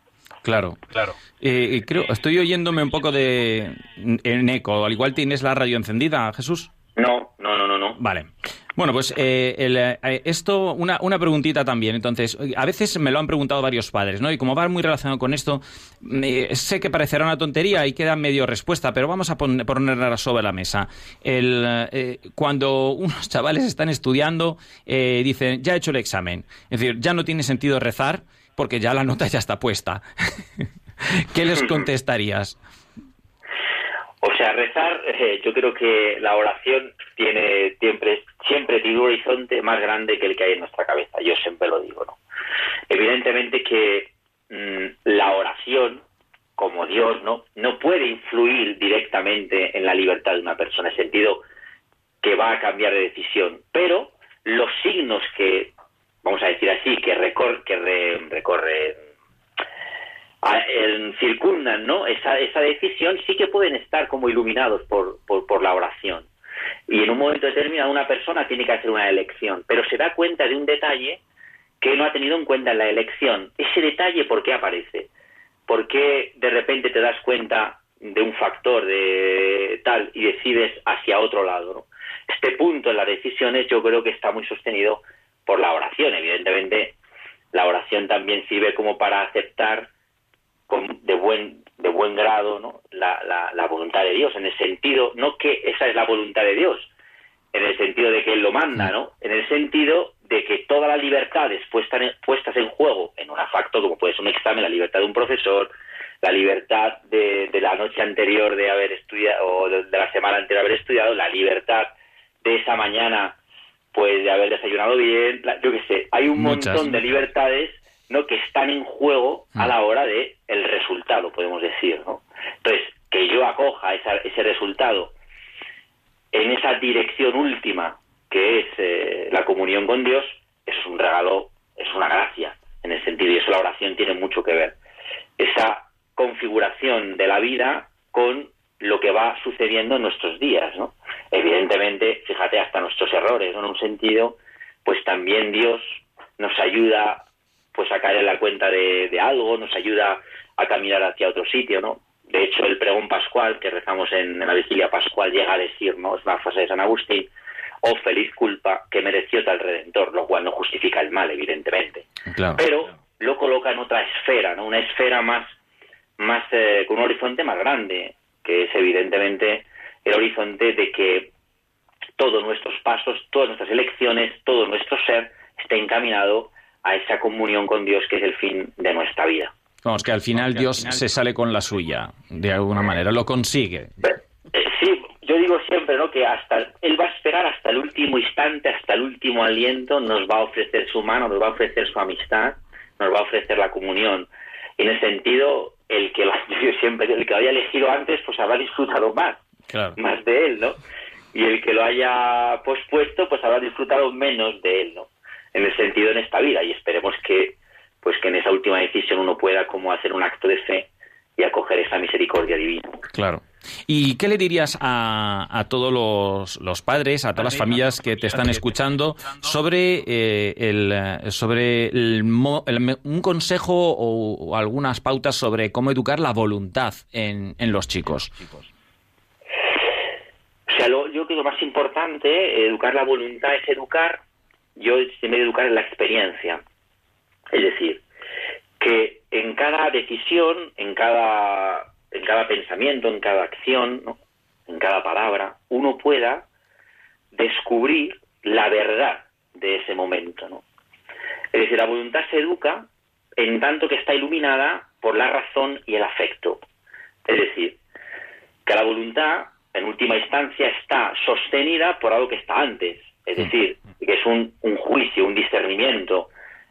Claro. Claro. Eh, creo, estoy oyéndome un poco de en eco. Al igual tienes la radio encendida, Jesús. No, no, no, no, no. Vale. Bueno, pues eh, el, eh, esto, una, una preguntita también. Entonces, a veces me lo han preguntado varios padres, ¿no? Y como va muy relacionado con esto, eh, sé que parecerá una tontería y queda medio respuesta, pero vamos a pon- ponerla sobre la mesa. El, eh, cuando unos chavales están estudiando, dicen, ya he hecho el examen. Es decir, ya no tiene sentido rezar. porque ya la nota ya está puesta. ¿Qué les contestarías? O sea, rezar, eh, yo creo que la oración tiene siempre, siempre tiene un horizonte más grande que el que hay en nuestra cabeza. Yo siempre lo digo, ¿no? Evidentemente que mm, la oración, como Dios, ¿no? No puede influir directamente en la libertad de una persona, en el sentido que va a cambiar de decisión. Pero los signos que, vamos a decir así, que, recor que recorren circundan ¿no? esa, esa decisión sí que pueden estar como iluminados por, por, la oración. Y en un momento determinado una persona tiene que hacer una elección, pero se da cuenta de un detalle que no ha tenido en cuenta en la elección. Ese detalle, ¿por qué aparece? ¿Por qué de repente te das cuenta de un factor de tal y decides hacia otro lado? Este punto en las decisiones yo creo que está muy sostenido por la oración. Evidentemente, la oración también sirve como para aceptar de buen de buen grado ¿no? La, la, voluntad de Dios en el sentido no que esa es la voluntad de Dios en el sentido de que él lo manda no en el sentido de que todas las libertades puestas en, puestas en juego en un facto como puede ser un examen la libertad de un profesor la libertad de, de la noche anterior de haber estudiado o de, la semana anterior de haber estudiado la libertad de esa mañana pues de haber desayunado bien yo qué sé hay un montón de libertades no que están en juego a la mm. hora de el resultado podemos decir no entonces que yo acoja ese resultado en esa dirección última que es eh, la comunión con Dios es un regalo es una gracia en el sentido y eso la oración tiene mucho que ver esa configuración de la vida con lo que va sucediendo en nuestros días, ¿no? Evidentemente, fíjate, hasta nuestros errores, ¿no? En un sentido, pues también Dios nos ayuda pues a caer en la cuenta de, algo, nos ayuda a caminar hacia otro sitio, ¿no? De hecho, el pregón pascual que rezamos en, la vigilia pascual llega a decir, ¿no? Es una frase de San Agustín, oh feliz culpa que mereció tal redentor, lo cual no justifica el mal, evidentemente. Pero lo coloca en otra esfera, ¿no? Una esfera más, más eh, con un horizonte más grande, que es evidentemente el horizonte de que todos nuestros pasos, todas nuestras elecciones, todo nuestro ser esté encaminado a esa comunión con Dios que es el fin de nuestra vida. Vamos, que al final Dios se sale con la suya, de alguna manera, lo consigue. Eh, sí, yo digo siempre, ¿no? Que hasta Él va a esperar hasta el último instante, hasta el último aliento, nos va a ofrecer su mano, nos va a ofrecer su amistad, nos va a ofrecer la comunión. Y en ese sentido, el que lo, yo siempre, el que lo haya elegido antes, pues habrá disfrutado más, más de él, ¿no? Y el que lo haya pospuesto, pues habrá disfrutado menos de él, ¿no? En el sentido en esta vida y esperemos que pues que en esa última decisión uno pueda como hacer un acto de fe y acoger esa misericordia divina. Claro. ¿Y qué le dirías a, a todos los, los, padres, a todas las familias que te están escuchando sobre eh, el sobre el, un consejo o, algunas pautas sobre cómo educar la voluntad en, en los chicos? O sea, lo, yo creo que lo más importante, educar la voluntad es educar yo me educar en la experiencia. Es decir, que en cada decisión, en cada, en cada pensamiento, en cada acción, en cada palabra, uno pueda descubrir la verdad de ese momento. ¿no? Es decir, la voluntad se educa en tanto que está iluminada por la razón y el afecto. Es decir, que la voluntad, en última instancia, está sostenida por algo que está antes. Es decir, que es un, juicio, un discernimiento.